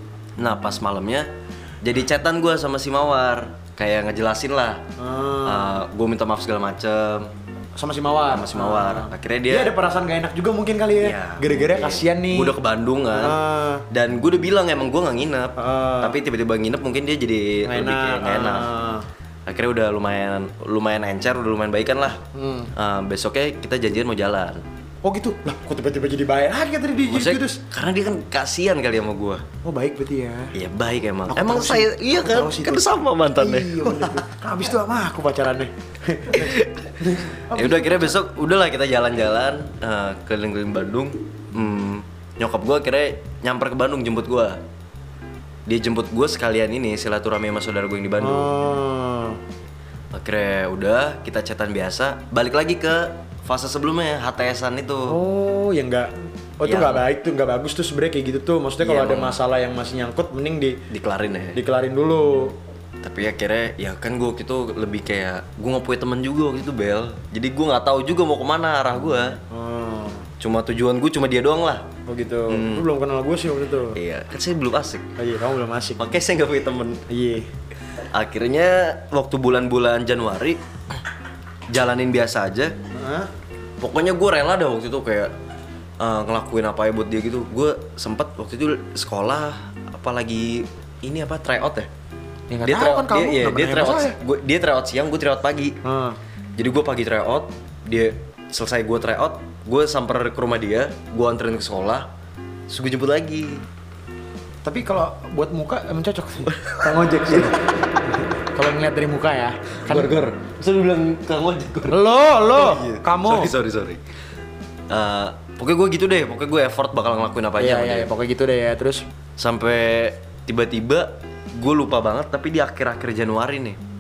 nah pas malamnya jadi chatan gue sama si mawar kayak ngejelasin lah Ah. gue minta maaf segala macem sama si Mawar. Sama si Mawar. Iya. Akhirnya dia- Ah. Iya, ada perasaan gak enak juga mungkin kali ya. Gara-gara mungkin. kasihan nih. Gua udah ke Bandung kan. Ah. Dan gue udah bilang emang gue nggak nginep. Ah. Tapi tiba-tiba nginep mungkin dia jadi Nggak lebih kayak enak, nggak enak. ah. Akhirnya udah lumayan lumayan encer, udah lumayan baikan lah. Ah, besoknya kita janjian mau jalan. Oh gitu. Lah, kok tiba-tiba jadi baik? Ah, dia tadi di Maksudnya gitu. terus. karena dia kan kasihan kali sama gue. Oh, baik berarti ya. Iya baik emang. Aku emang tahu sih. saya iya Aku kan tahu sih kan itu. sama mantannya. Iya, bener tuh. Kan abis itu sama aku pacarannya. ya udah akhirnya besok udahlah kita jalan-jalan eh, keliling-keliling Bandung Hmm, nyokap gue akhirnya nyamper ke Bandung jemput gue dia jemput gue sekalian ini silaturahmi sama saudara gue yang di Bandung Oh. akhirnya udah kita chatan biasa balik lagi ke fase sebelumnya HTSan itu Oh, ya enggak Oh itu Yang- nggak baik tuh, nggak bagus tuh sebenernya kayak gitu tuh. Maksudnya kalau Iya, ada emang. masalah yang masih nyangkut, mending di dikelarin ya dikelarin dulu. tapi akhirnya ya kan gue waktu itu lebih kayak gue nggak punya temen juga waktu itu Bel jadi gue nggak tahu juga mau kemana arah gue Oh, cuma tujuan gue cuma dia doang lah oh gitu. Lu belum kenal gue sih waktu itu. iya kan saya belum asik Oh, iya, kamu belum asik. makanya saya nggak punya temen Iya. Akhirnya waktu bulan-bulan Januari jalanin biasa aja. Hah? Pokoknya gue rela dah waktu itu kayak eh, ngelakuin apa ya buat dia gitu. Gue sempet waktu itu sekolah apalagi ini apa tryout ya? Ya, nggak dia tahu tryout, kan kamu, nggak dia, iya, dia pernah tryout, nyoba saya. gua- dia tryout siang, gue tryout pagi. Ah. Jadi gue pagi tryout, dia selesai gue tryout, gue samper ke rumah dia, gue anterin ke sekolah, terus gue jemput lagi. Tapi kalau buat muka emang cocok sih. Kang ojek sih. kalau ngeliat dari muka ya. Kan Terus lu bilang kang ojek gor. Lo, lo, Iya. kamu. Sorry, sorry, sorry. Eh, pokoknya gue gitu deh, pokoknya gue effort bakal ngelakuin apa aja Iya, sama iya, dia. iya, pokoknya gitu deh ya. Terus Sampai tiba-tiba gue lupa banget, tapi di akhir-akhir Januari nih,